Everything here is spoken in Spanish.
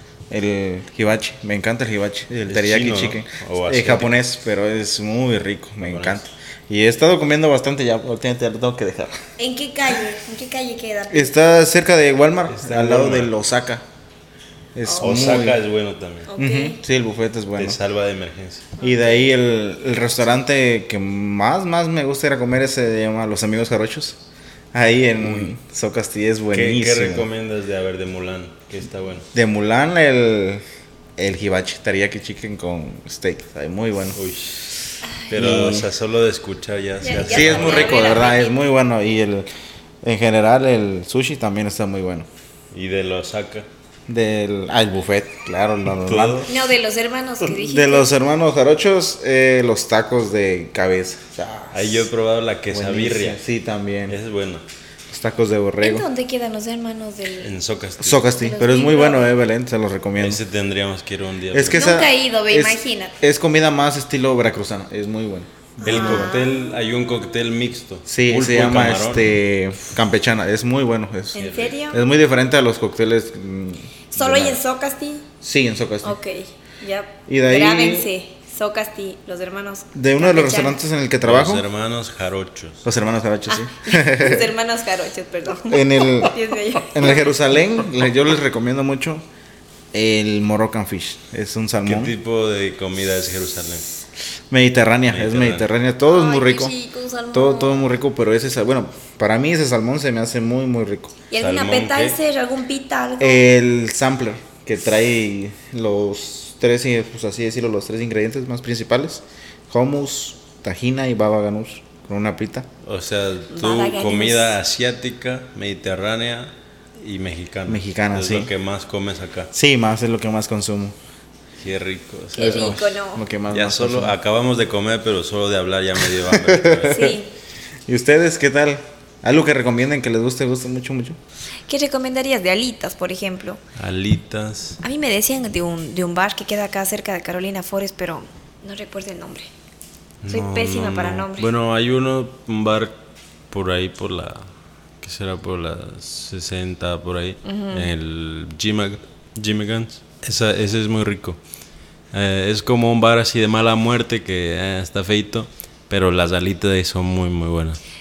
El hibachi, me encanta el hibachi, el ¿Es teriyaki chino, no? chicken. ¿O Es japonés, pero es muy rico, me encanta. Y he estado comiendo bastante ya, últimamente lo tengo que dejar. ¿En qué calle? ¿En qué calle queda? Está cerca de Walmart, Está al lado Walmart. del Osaka. Es Osaka muy- es bueno también. Sí, el buffet es bueno. Te salva de emergencia. Y de ahí el, el restaurante que más, más me gusta ir a comer se llama Los Amigos Jarochos. Ahí en Socastilla es ¿Qué, buenísimo. qué recomiendas de haber de Mulan? Que está bueno. De Mulan, el, el hibachi, teriyaki chicken con steak. Está muy bueno. Uy. Pero, Y- o sea, solo de escuchar ya se Ya- Sí, es muy rico, de verdad, es muy bueno. Y el, en general el sushi también está muy bueno. Y de los Osaka. Del, ah, el buffet, claro, lo normal. Todo. No, de los hermanos que dijiste. De los hermanos jarochos, eh, los tacos de cabeza. O sea, Ahí yo he probado la quesabirria. Sí, también. Es bueno. Tacos de ¿En borrego. dónde quedan los hermanos del...? En. Socasti, los pero es muy bueno, eh, Belén, se los recomiendo. Ese tendríamos que ir un día. Es que Nunca esa he ido, ve, es- imagínate. Es comida más estilo veracruzano, es muy bueno. El cóctel, hay un cóctel mixto. Sí, Pulpo se llama camarón. este campechana, es muy bueno. Es, ¿En serio? es muy diferente a los cócteles. mm, ¿Solo hay la- en Socasti? Sí, en Socasti. Ok, ya. Y de ahí- Grábense, Socasti, los hermanos. De uno de los restaurantes en el que trabajo, Los hermanos jarochos. los hermanos Jarochos, Ah, sí. los hermanos jarochos, perdón. en el en el Jerusalén, yo les recomiendo mucho el Moroccan Fish. Es un ¿Qué salmón tipo de comida es Jerusalén? mediterránea, es Mediterránea. mediterránea, todo es Ay, muy qué rico. salmón. Todo todo muy rico, pero ese sal- bueno, para mí ese salmón se me hace muy muy rico. ¿Y Salmón, ¿qué? appetizer, algún pita, algo? El sampler que trae los tres, eh, pues así decirlo, los tres ingredientes más principales: hummus, tajina y baba ganoush con una pita. O sea, tu comida asiática, mediterránea y mexicana. Mexicana, es sí. lo que más comes acá. Sí, más es lo que más consumo. Qué rico. o sea, Qué rico, ¿no? Lo que más, ya más solo consumo. acabamos de comer, pero solo de hablar ya me dio hambre. Sí. ¿Y ustedes qué tal? ¿Algo que recomienden que les guste, guste mucho, mucho? ¿Qué recomendarías de alitas, por ejemplo? Alitas. A mí me decían de un, de un bar que queda acá cerca de Carolina Forest, pero no recuerdo el nombre. Soy No, pésima no, para no. nombres. Bueno, hay uno, un bar por ahí, por la. ¿Qué será? Por las 60, por ahí. El Jimag- Jimmigans. Esa, ese es muy rico. Eh, es como un bar así de mala muerte que eh, está feito. Pero las alitas de ahí son muy, muy buenas.